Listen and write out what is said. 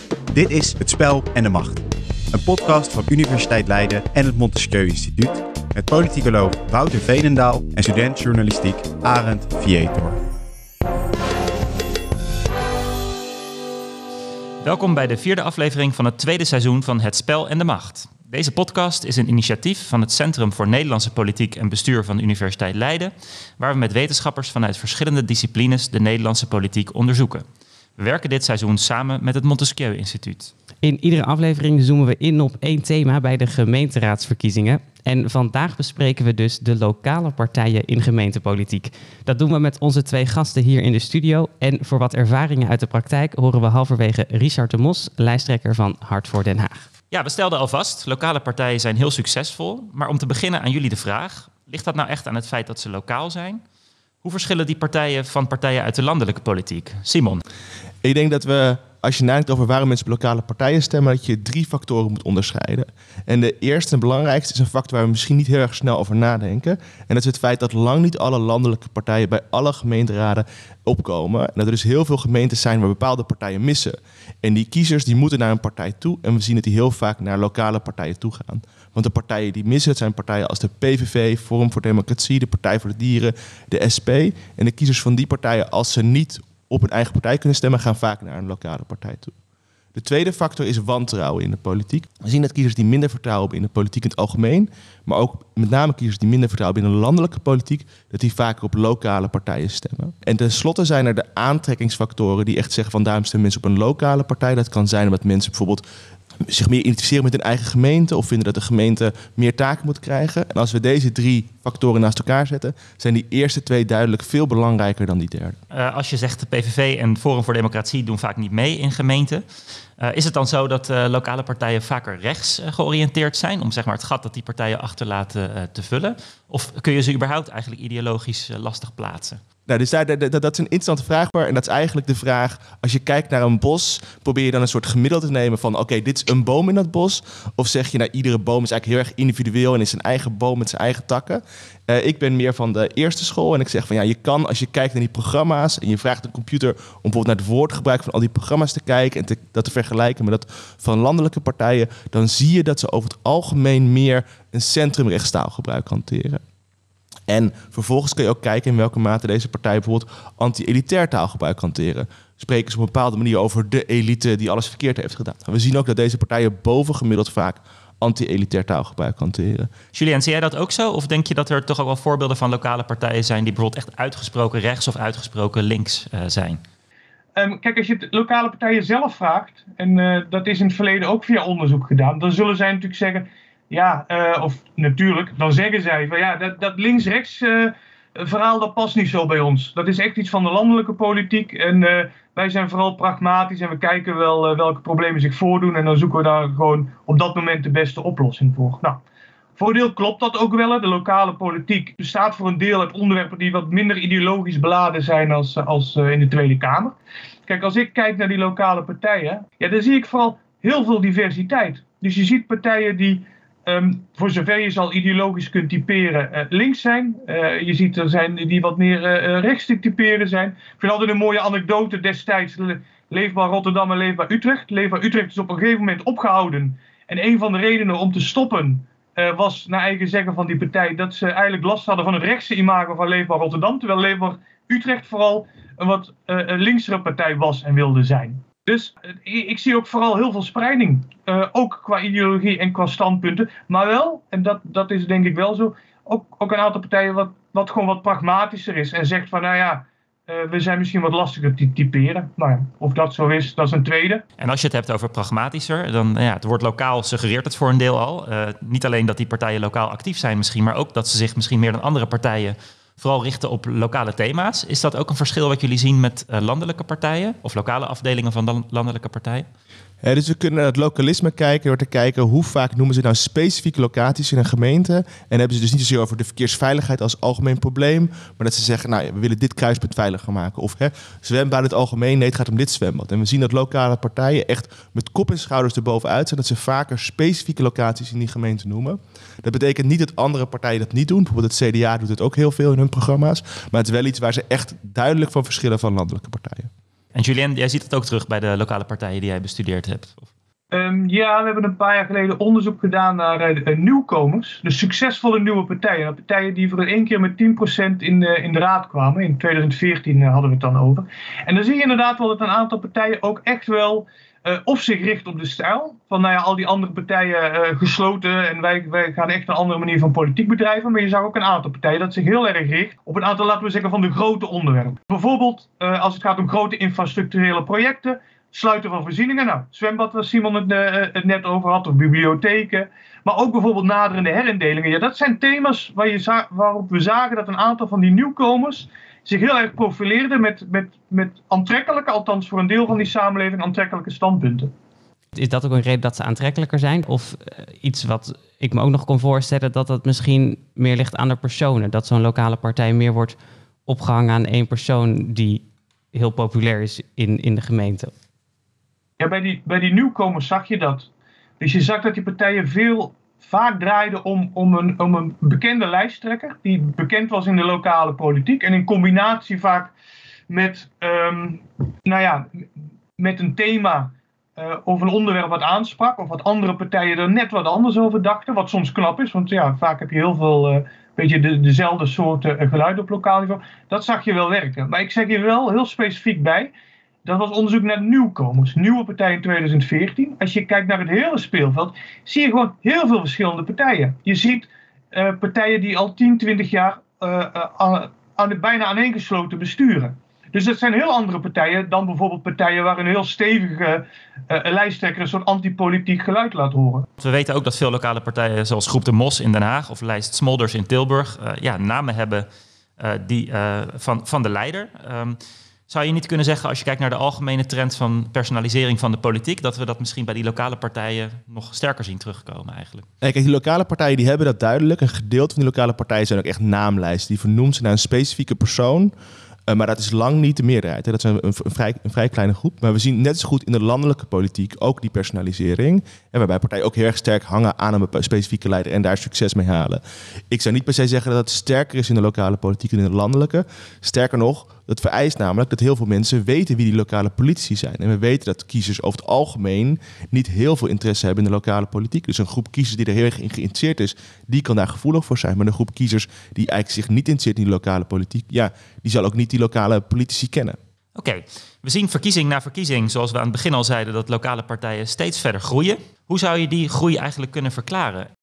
Dit is Het Spel en de Macht. Een podcast van Universiteit Leiden en het Montesquieu Instituut. Met politicoloog Wouter Veenendaal en student journalistiek Arend Vietor. Welkom bij de vierde aflevering van het tweede seizoen van Het Spel en de Macht. Deze podcast is een initiatief van het Centrum voor Nederlandse Politiek en Bestuur van de Universiteit Leiden, waar we met wetenschappers vanuit verschillende disciplines de Nederlandse politiek onderzoeken. We werken dit seizoen samen met het Montesquieu Instituut. In iedere aflevering zoomen we in op één thema bij de gemeenteraadsverkiezingen. En vandaag bespreken we dus de lokale partijen in gemeentepolitiek. Dat doen we met onze twee gasten hier in de studio. En voor wat ervaringen uit de praktijk horen we halverwege Richard de Mos, lijsttrekker van Hart voor Den Haag. Ja, we stelden al vast, lokale partijen zijn heel succesvol. Maar om te beginnen aan jullie de vraag, ligt dat nou echt aan het feit dat ze lokaal zijn? Hoe verschillen die partijen van partijen uit de landelijke politiek? Simon? Ik denk dat we, als je nadenkt over waarom mensen lokale partijen stemmen, dat je drie factoren moet onderscheiden. En de eerste en belangrijkste is een factor waar we misschien niet heel erg snel over nadenken. En dat is het feit dat lang niet alle landelijke partijen bij alle gemeenteraden opkomen. En dat er dus heel veel gemeentes zijn waar bepaalde partijen missen. En die kiezers die moeten naar een partij toe. En we zien dat die heel vaak naar lokale partijen toe gaan. Want de partijen die missen, het zijn partijen als de PVV, Forum voor Democratie, de Partij voor de Dieren, de SP. En de kiezers van die partijen, als ze niet op hun eigen partij kunnen stemmen, gaan vaak naar een lokale partij toe. De tweede factor is wantrouwen in de politiek. We zien dat kiezers die minder vertrouwen hebben in de politiek in het algemeen, maar ook met name kiezers die minder vertrouwen in de landelijke politiek, dat die vaker op lokale partijen stemmen. En tenslotte zijn er de aantrekkingsfactoren die echt zeggen van daarom stemmen mensen op een lokale partij. Dat kan zijn omdat mensen bijvoorbeeld zich meer identificeren met hun eigen gemeente of vinden dat de gemeente meer taken moet krijgen. En als we deze drie factoren naast elkaar zetten, zijn die eerste twee duidelijk veel belangrijker dan die derde. Uh, als je zegt de PVV en Forum voor Democratie doen vaak niet mee in gemeenten. Uh, is het dan zo dat uh, lokale partijen vaker rechts georiënteerd zijn om zeg maar, het gat dat die partijen achterlaten te vullen? Of kun je ze überhaupt eigenlijk ideologisch lastig plaatsen? Nou, dus daar, dat, dat is een interessante vraag. En dat is eigenlijk de vraag: als je kijkt naar een bos, probeer je dan een soort gemiddelde te nemen van: oké, dit is een boom in dat bos. Of zeg je, nou, iedere boom is eigenlijk heel erg individueel en is een eigen boom met zijn eigen takken. Uh, ik ben meer van de eerste school en ik zeg van ja, je kan als je kijkt naar die programma's en je vraagt de computer om bijvoorbeeld naar het woordgebruik van al die programma's te kijken en dat te vergelijken met dat van landelijke partijen, dan zie je dat ze over het algemeen meer een centrumrechtstaalgebruik hanteren. En vervolgens kun je ook kijken in welke mate deze partij bijvoorbeeld anti-elitair taalgebruik hanteren. Spreken ze op een bepaalde manier over de elite die alles verkeerd heeft gedaan. We zien ook dat deze partijen bovengemiddeld vaak anti-elitair taalgebruik hanteren. Julien, zie jij dat ook zo? Of denk je dat er toch ook wel voorbeelden van lokale partijen zijn die bijvoorbeeld echt uitgesproken rechts of uitgesproken links uh, zijn? Um, kijk, als je het lokale partijen zelf vraagt, en uh, dat is in het verleden ook via onderzoek gedaan, dan zullen zij natuurlijk zeggen ja, uh, of natuurlijk, dan zeggen zij van ja, dat, dat links-rechts uh, verhaal dat past niet zo bij ons. Dat is echt iets van de landelijke politiek en uh, wij zijn vooral pragmatisch en we kijken wel welke problemen zich voordoen en dan zoeken we daar gewoon op dat moment de beste oplossing voor. Nou, voor een deel klopt dat ook wel. De lokale politiek bestaat voor een deel uit onderwerpen die wat minder ideologisch beladen zijn als, als in de Tweede Kamer. Kijk, als ik kijk naar die lokale partijen, ja, dan zie ik vooral heel veel diversiteit. Dus je ziet partijen die Um, voor zover je al ideologisch kunt typeren, uh, links zijn. Uh, je ziet er zijn die wat meer uh, rechts te typeren zijn. Ik vind altijd een mooie anekdote destijds. Leefbaar Rotterdam en Leefbaar Utrecht. Leefbaar Utrecht is op een gegeven moment opgehouden. En een van de redenen om te stoppen was, naar eigen zeggen van die partij, dat ze eigenlijk last hadden van het rechtse imago van Leefbaar Rotterdam. Terwijl Leefbaar Utrecht vooral een wat linksere partij was en wilde zijn. Dus eh, ik zie ook vooral heel veel spreiding. Uh, ook qua ideologie en qua standpunten. Maar wel, en dat, dat is denk ik wel zo, ook, ook een aantal partijen wat, wat gewoon wat pragmatischer is. En zegt van, nou ja, uh, we zijn misschien wat lastiger te typeren. Nou ja, of dat zo is, dat is een tweede. En als je het hebt over pragmatischer, dan ja, het woord lokaal suggereert het voor een deel al. niet alleen dat die partijen lokaal actief zijn misschien, maar ook dat ze zich misschien meer dan andere partijen vooral richten op lokale thema's. Is dat ook een verschil wat jullie zien met uh, landelijke partijen of lokale afdelingen van landelijke partijen? Dus we kunnen naar het lokalisme kijken door te kijken hoe vaak noemen ze nou specifieke locaties in een gemeente. En hebben ze dus niet zozeer over de verkeersveiligheid als algemeen probleem, maar dat ze zeggen, nou we willen dit kruispunt veiliger maken. Of zwembad in het algemeen, nee het gaat om dit zwembad. En we zien dat lokale partijen echt met kop en schouders erbovenuit zijn, dat ze vaker specifieke locaties in die gemeente noemen. Dat betekent niet dat andere partijen dat niet doen. Bijvoorbeeld het CDA doet het ook heel veel in hun programma's. Maar het is wel iets waar ze echt duidelijk van verschillen van landelijke partijen. En Julien, jij ziet het ook terug bij de lokale partijen die jij bestudeerd hebt? Um, ja, we hebben een paar jaar geleden onderzoek gedaan naar uh, nieuwkomers. De succesvolle nieuwe partijen. Partijen die voor één keer met 10% in de, in de raad kwamen. In 2014 uh, hadden we het dan over. En dan zie je inderdaad wel dat een aantal partijen ook echt wel uh, of zich richt op de stijl. Van nou ja, al die andere partijen uh, gesloten en wij, wij gaan echt een andere manier van politiek bedrijven. Maar je zag ook een aantal partijen dat zich heel erg richt op een aantal, laten we zeggen, van de grote onderwerpen. Bijvoorbeeld uh, als het gaat om grote infrastructurele projecten, sluiten van voorzieningen. Nou, zwembad waar Simon het, het net over had, of bibliotheken. Maar ook bijvoorbeeld naderende herindelingen. Ja, dat zijn thema's waar je waarop we zagen dat een aantal van die nieuwkomers zich heel erg profileerden met, met, met aantrekkelijke, althans voor een deel van die samenleving, aantrekkelijke standpunten. Is dat ook een reden dat ze aantrekkelijker zijn? Of uh, iets wat ik me ook nog kon voorstellen, dat dat misschien meer ligt aan de personen? Dat zo'n lokale partij meer wordt opgehangen aan één persoon die heel populair is in, in de gemeente? Ja, bij die, bij die nieuwkomers zag je dat. Dus je zag dat die partijen veel vaak draaide om, om, een, om een bekende lijsttrekker, die bekend was in de lokale politiek. En in combinatie vaak met, um, nou ja, met een thema uh, of een onderwerp wat aansprak, of wat andere partijen er net wat anders over dachten. Wat soms knap is, want ja, vaak heb je heel veel. Uh, beetje de, dezelfde soorten uh, geluiden op lokaal niveau. Dat zag je wel werken. Maar ik zeg hier wel heel specifiek bij dat was onderzoek naar nieuwkomers, nieuwe partijen in 2014. Als je kijkt naar het hele speelveld, zie je gewoon heel veel verschillende partijen. Je ziet uh, partijen die al 10, 20 jaar uh, aan, bijna aaneengesloten besturen. Dus dat zijn heel andere partijen dan bijvoorbeeld partijen waar een heel stevige lijsttrekker een soort antipolitiek geluid laat horen. We weten ook dat veel lokale partijen zoals Groep de Mos in Den Haag of Lijst Smolders in Tilburg ja, namen hebben die, van, van de leider. Um, zou je niet kunnen zeggen, als je kijkt naar de algemene trend van personalisering van de politiek, dat we dat misschien bij die lokale partijen nog sterker zien terugkomen eigenlijk? Kijk, die lokale partijen die hebben dat duidelijk. Een gedeelte van die lokale partijen zijn ook echt naamlijsten. Die vernoemt ze naar een specifieke persoon. Uh, maar dat is lang niet de meerderheid. Hè. Dat is een, vrij, vrij kleine groep. Maar we zien net zo goed in de landelijke politiek ook die personalisering. En waarbij partijen ook heel erg sterk hangen aan een specifieke leider en daar succes mee halen. Ik zou niet per se zeggen dat het sterker is in de lokale politiek dan in de landelijke. Sterker nog, dat vereist namelijk dat heel veel mensen weten wie die lokale politici zijn. En we weten dat kiezers over het algemeen niet heel veel interesse hebben in de lokale politiek. Dus een groep kiezers die er heel erg in geïnteresseerd is, die kan daar gevoelig voor zijn. Maar een groep kiezers die eigenlijk zich niet interesseert in de lokale politiek, ja, die zal ook niet die lokale politici kennen. Oké, we zien verkiezing na verkiezing, zoals we aan het begin al zeiden, dat lokale partijen steeds verder groeien. Hoe zou je die groei eigenlijk kunnen verklaren?